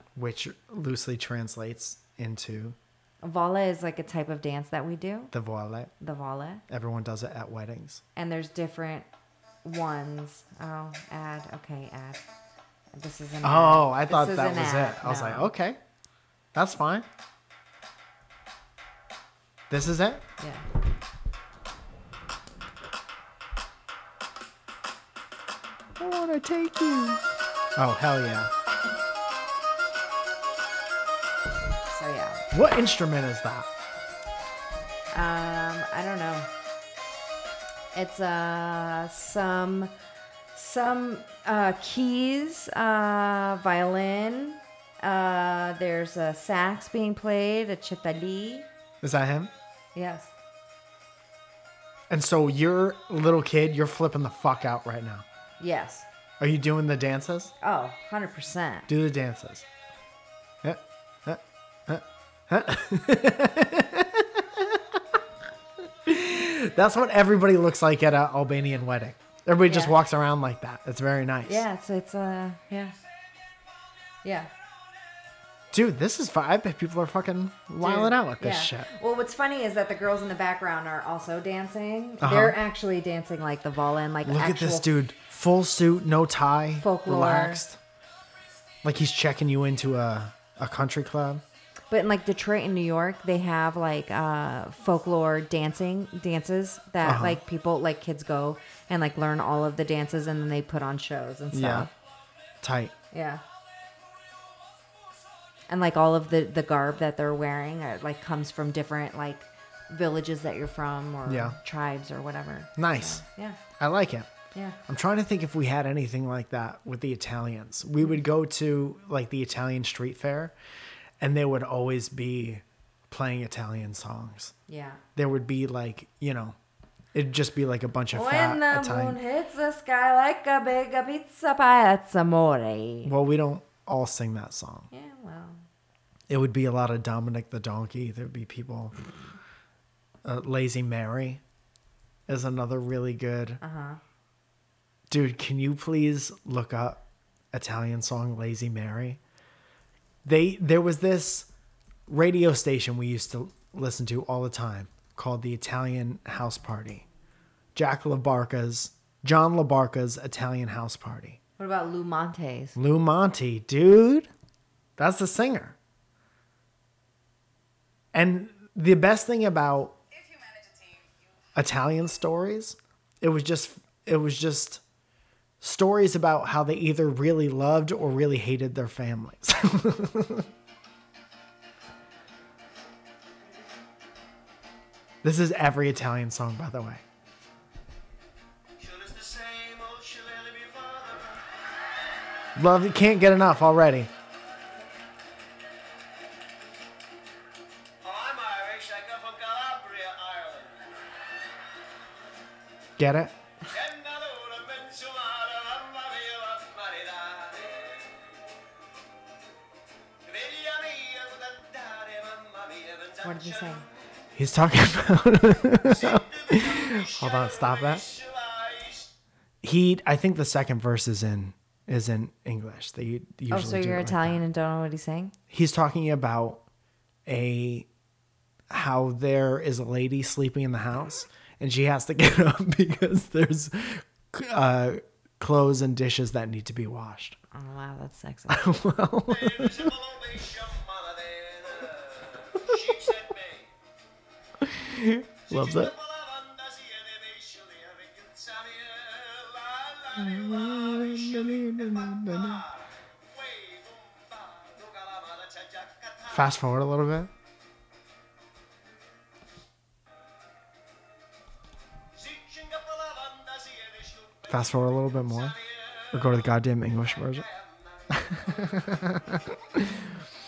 which loosely translates into Vala is like a type of dance that we do, the voile. the vala, Everyone does it at weddings. and there's different ones. Oh, ad. Okay, ad. This is an. Oh, ad. I This thought is that an was ad. it. I was like, No. okay, that's fine. This is it? Yeah. I want to take you. Oh, hell yeah. So yeah. What instrument is that? Um, I don't know. It's uh some some uh keys, uh violin. Uh, there's a sax being played, a chitali. Is that him? Yes. And so you're a little kid, you're flipping the fuck out right now. Yes. Are you doing the dances? Oh, 100%. Do the dances. Huh, huh, huh, huh. That's what everybody looks like at an Albanian wedding. Everybody just Yeah. walks around like that. It's very nice. Yeah, it's it's uh yeah. Yeah. Dude, this is fun. I bet people are fucking wiling out with this Yeah. shit. Well, what's funny is that the girls in the background are also dancing. Uh-huh. They're actually dancing like the Volin, like Look at actual this dude. Full suit, no tie, folklore. relaxed. Like he's checking you into a, a country club. But in like Detroit and New York, they have like uh, folklore dancing dances that Uh-huh. like people like kids go and like learn all of the dances and then they put on shows and Yeah. stuff. Tight. Yeah. And like all of the the garb that they're wearing uh like comes from different like villages that you're from or Yeah. tribes or whatever. Nice. Yeah. I like it. Yeah. I'm trying to think if we had anything like that with the Italians. We would go to like the Italian street fair and they would always be playing Italian songs. Yeah. There would be like, you know, it'd just be like a bunch of When the fat Italian. moon hits the sky like a big pizza pie, that's amore. Well, we don't all sing that song. Yeah, well, It would be a lot of Dominic the Donkey. There'd be people. Uh, Lazy Mary is another really good. Uh-huh. Dude, can you please look up Italian song Lazy Mary? They there was this radio station we used to listen to all the time called the Italian House Party. Jack LaBarca's John LaBarca's Italian House Party. what about Lou Montes? Lou Monte, dude. That's the singer. And the best thing about Italian stories, it was just it was just stories about how they either really loved or really hated their families. this is every Italian song, by the way. Sure is the same old shillelagh before the Love you can't get enough already. Oh, I'm Irish. I come from Calabria, Ireland. Get it? Cennaluna, Menzumara, Mamma mia, la marinare. Veglia mia, cantare, mamma mia, What did he say? He's talking about Hold Hold on, stop that. He I think the second verse is in is in English. They usually Oh, so do you're it like Italian and don't know what he's saying? that. He's talking about a how there is a lady sleeping in the house and she has to get up because there's uh, clothes and dishes that need to be washed. Oh, wow, that's sexy. well, She said me. loves it. Fast forward a little bit. Fast forward a little bit more. Or go to the goddamn English version. Lazy